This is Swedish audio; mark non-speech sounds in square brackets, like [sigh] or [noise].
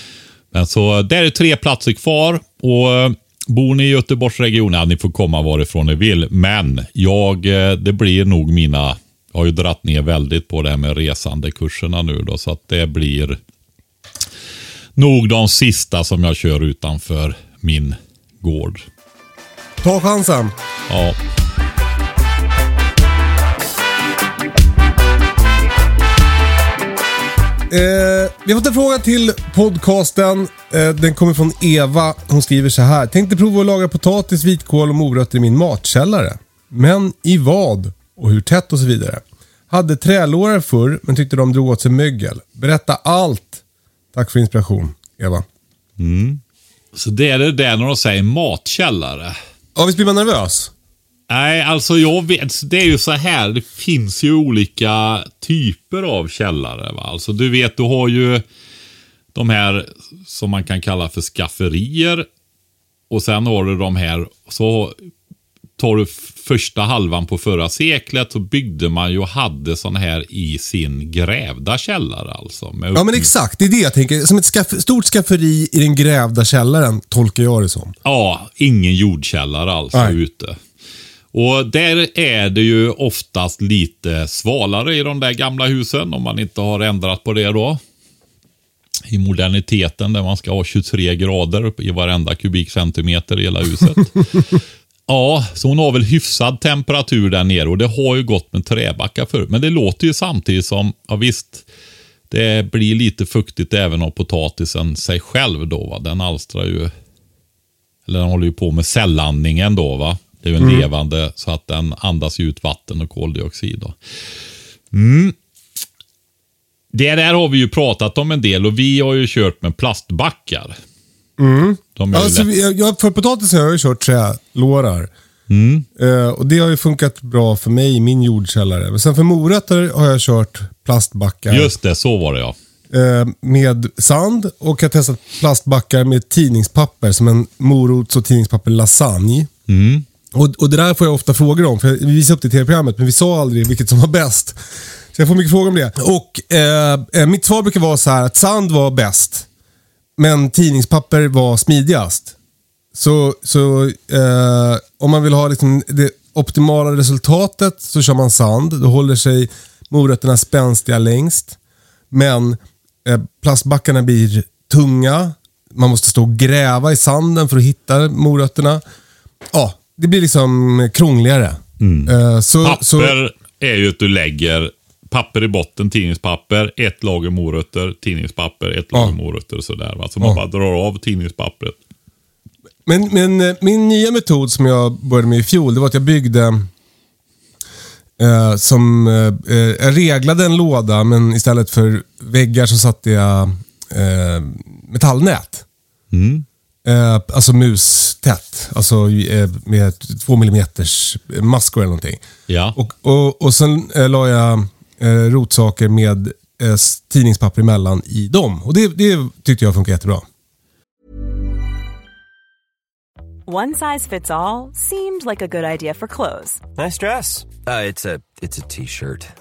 Men så där är tre platser kvar och bor ni i Göteborgsregionen, ja, ni får komma varifrån ni vill. Men jag, eh, det blir nog mina, jag har ju dratt ner väldigt på det här med resandekurserna nu då, så att det blir nog de sista som jag kör utanför min gård. Ta chansen. Ja, Eh, vi har fått en fråga till podcasten. Eh, den kommer från Eva. Hon skriver så här. Tänkte prova att laga potatis, vitkål och morötter i min matkällare. Men i vad? och hur tätt och så vidare. Hade trälårar förr, men tyckte de drog åt sig mögel. Berätta allt. Tack för inspiration, Eva. Så det är det där när de säger matkällare. Ja, visst blir man nervös? Nej, alltså jag vet, det är ju så här. Det finns ju olika typer av källare. Va? Alltså du vet, du har ju de här som man kan kalla för skafferier. Och sen har du de här, så tar du första halvan på förra seklet så byggde man ju och hade sådana här i sin grävda källare alltså. Ja, men exakt. Det är det jag tänker. Som ett skaff stort skafferi i den grävda källaren, tolkar jag det som. Ja, ingen jordkällare alltså Nej. ute. Och där är det ju oftast lite svalare i de där gamla husen om man inte har ändrat på det då. I moderniteten där man ska ha 23 grader i varenda kubikcentimeter i hela huset. [laughs] ja, så hon har väl hyfsad temperatur där nere och det har ju gått med träbackar förut. Men det låter ju samtidigt som, ja visst, det blir lite fuktigt även av potatisen sig själv då. Va? Den alstrar ju eller den håller ju på med cellandningen då va. Det är ju en levande så att den andas ut vatten och koldioxid. Då. Mm. Det där har vi ju pratat om en del och vi har ju kört med plastbackar. De är ju Alltså, jag, för potatisen har jag ju kört trälårar. Mm. Eh, och det har ju funkat bra för mig i min jordkällare. Men sen för morötter har jag kört plastbackar Just det, så var det ja. eh, med sand och jag har testat plastbackar med tidningspapper som en morots och tidningspapper lasagne. Mm. Och, och det där får jag ofta frågor om, för vi visade upp det i tv-programmet, men vi sa aldrig vilket som var bäst. Så jag får mycket frågor om det. Och eh, eh, mitt svar brukar vara så här att sand var bäst, men tidningspapper var smidigast. Så, så eh, om man vill ha liksom det optimala resultatet så kör man sand. Då håller sig morötterna spänstiga längst. Men eh, plastbackarna blir tunga. Man måste stå och gräva i sanden för att hitta morötterna. Ja, det blir liksom krångligare. Eh, så, Papper så, är ju att du lägger papper i botten, tidningspapper, ett lager morötter, tidningspapper, ett lager morötter och sådär. Va? Så man Ja. bara drar av tidningspappret. Men, men eh, min nya metod som jag började med i fjol, det var att jag byggde eh, som, eh, eh, jag reglade en låda, men istället för väggar så satte jag eh, metallnät. Eh, alltså mustätt. Alltså eh, med två millimeters maskor eller någonting. Ja. Och, och, och sen eh, la jag eh, rotsaker med eh, tidningspapper emellan i dem. Och det, det tyckte jag funkar jättebra. One size fits all seemed like a good idea for clothes Nice dress. Uh, it's a it's a t-shirt.